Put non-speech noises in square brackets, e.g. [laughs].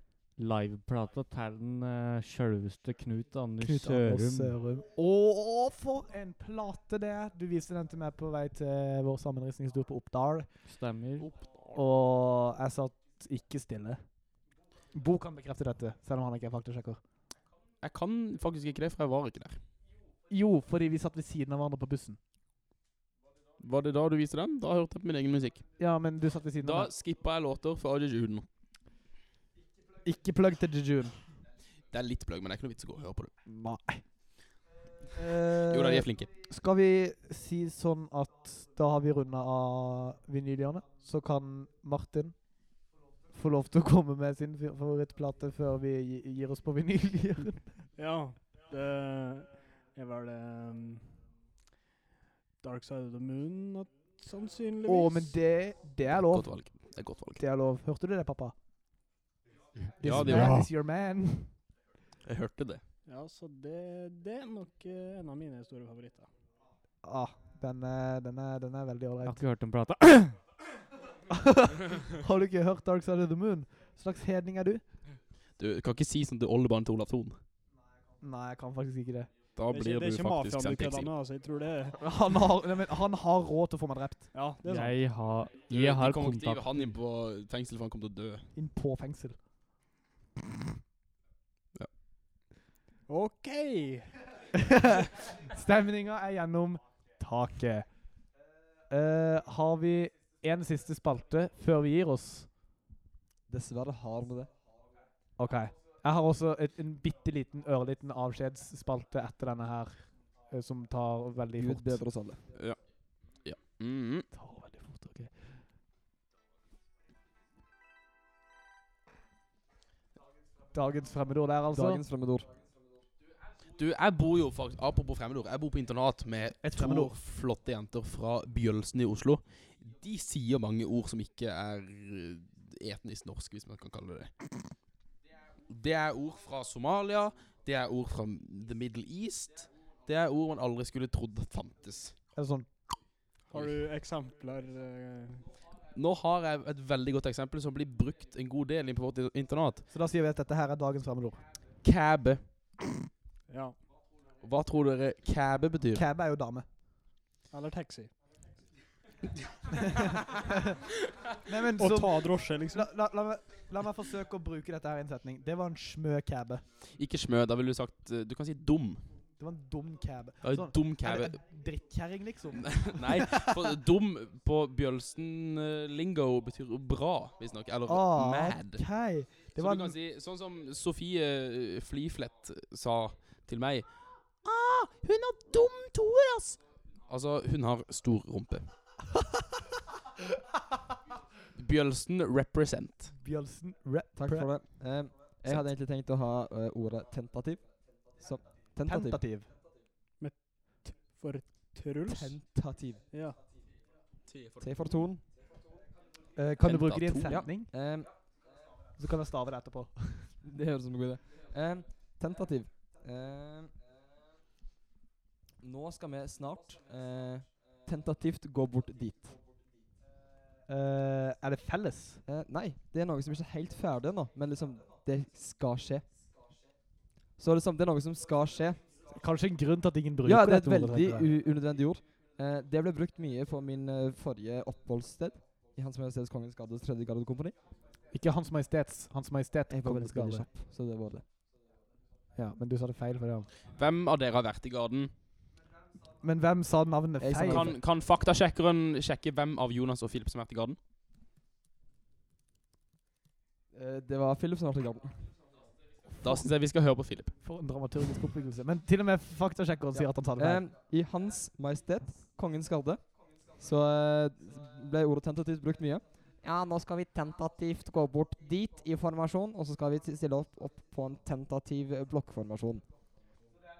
liveplata til den uh, sjølveste Knut Anders Knut Anders Sørum. Sørum. Å, for en plate det er! Du viste den til meg på vei til vår sammenristningstur på Oppdal, Stemmer. Oh, og jeg satt ikke stille. Bo kan bekrefte dette, selv om han ikke er faktasjekker. Jeg kan faktisk ikke det, for jeg var ikke der. Jo, fordi vi satt ved siden av hverandre på bussen. Var det da du viste den? Da hørte jeg på min egen musikk. Ja, men du satt ved siden Da av meg. skippa jeg låter fra Audition. Ikke plugg til Jejun. Det er litt plugg, men det er ikke noe vits å gå og høre på det. Nei. Jo da, de er flinke. Eh, Eh, Skal vi si sånn at da har vi runda av vinylhjørnet, så kan Martin få lov til å komme med sin fi- favorittplate før vi gi- gir oss på vinylhjørnet. Ja, det er vel ehm, Dark Side of the Moon, at- sannsynligvis. Å, men det, det er lov. Godt valg. Det er godt valg. Det er lov. Hørte du det, pappa? This Ja, det man gjorde is your man. Jeg hørte det. Ja, så det, det er nok eh, en av mine store favoritter. Ah, den er, den er, den er veldig Jeg har ålreit. ikke hørt den plata. [laughs] Har du ikke hørt Dark Side of the Moon? Slags hedning er du? Du kan ikke si sånn til oldebarn til Olav Thon. Nei, jeg kan faktisk ikke det. Da Det er ikke, blir det er du ikke faktisk mafiaen du sendt til kødder eksil. med, altså. Jeg tror det er Han har, nei, men han har råd til å få meg drept. Ja, det er sant. Jeg har, Du, jeg du har kommer ikke til å hive kontakt han inn på fengsel, for han kommer til å dø. Inn på fengsel. [laughs] OK! Stemninga er gjennom taket. Eh, har vi en siste spalte før vi gir oss? Dessverre har vi det. OK. Jeg har også et, en bitte liten, ørliten avskjedsspalte etter denne her, eh, som tar veldig Gud fort. bedre oss alle. Ja. ja. Mm, Mhm. Tar veldig fort, ok. Dagens altså. fremmedord der, altså. Dagens fremmedord. Du, jeg bor jo faktisk Apropos fremmedord. Jeg bor på internat med Et to fremmedord. flotte jenter fra Bjølsen i Oslo. De sier mange ord som ikke er eh, etnisk norske, hvis man kan kalle det det. Det er ord fra Somalia. Det er ord fra The Middle East. Det er ord man aldri skulle trodd fantes. Er det sånn Har du eksempler? eh, Nå har jeg et veldig godt eksempel som blir brukt en god del inn på vårt internat. Så da sier vi at dette her er dagens fremmedord. Kæbe. Ja. Hva tror dere kæbe betyr? Cab er jo [laughs] dame. Eller taxi. Nei, men Å så ta drosje, liksom. la, la, la, meg, la meg forsøke å bruke dette her i en setning. Det var en smø cabbe. Ikke smø. Da ville du sagt eh, Du kan si dum. Det var en dum cabbe. Ja, Sånn. Dum Er kæbe. det en drittkjerring, [laughs] liksom? Nei, for dum på Bjølsen-lingo betyr bra, visstnok. Eller Ah, mad. OK. Det Så var du en kan si, sånn som Sofie eh, Fliflett sa til meg Ah, hun har dum toer, ass! Altså, hun har stor rumpe. Bjølsen represent. [laughs] Bjølsen rep. Takk for det. Ehm, jeg hadde egentlig tenkt å ha eh, ordet tentativ. Som tentativ. Tentativ. For Truls. Tentativ. Ja. T for ton. Eh, kan du bruke det i en Tentator. Ja. setning? Ehm, Så kan jeg stave det etterpå. [laughs] det høres ut som en god idé. Ehm, tentativ. Ehm, nå skal vi snart eh, tentativt gå bort dit. Eh, er det felles? Eh, nei, det er noe som ikke er helt ferdig ennå, men liksom, det skal skje. Så liksom, det er noe som skal skje. Kanskje en grunn til at ingen bruker Ja, det er dette et ordet, veldig tenker jeg. u unødvendig ord. Eh, det ble brukt mye på min eh, forrige oppholdssted. I Hans Majestets Kongens Gardes Tredje Gardekompani. Ikke Hans Majestets. Hans Majestet Jeg var Kongens veldig veldig Garde. kjapp, så det var det. Ja, men du sa det feil. for det ja. Hvem av dere har vært i garden? Men hvem sa navnet Jeg sa feil? Kan, kan faktasjekkeren sjekke hvem av Jonas og Philip som har vært i garden? Eh, det var Philip som var til garden. Da syns jeg vi skal høre på Philip. For en dramaturgisk oppbyggelse. Men til og med faktasjekkeren sier at han sa det feil. Eh, I Hans Majestet Kongens Garde så eh, ble ordet tentativt brukt mye. Ja, nå skal vi tentativt gå bort dit i formasjon, og så skal vi stille opp, opp på en tentativ eh, blokkformasjon.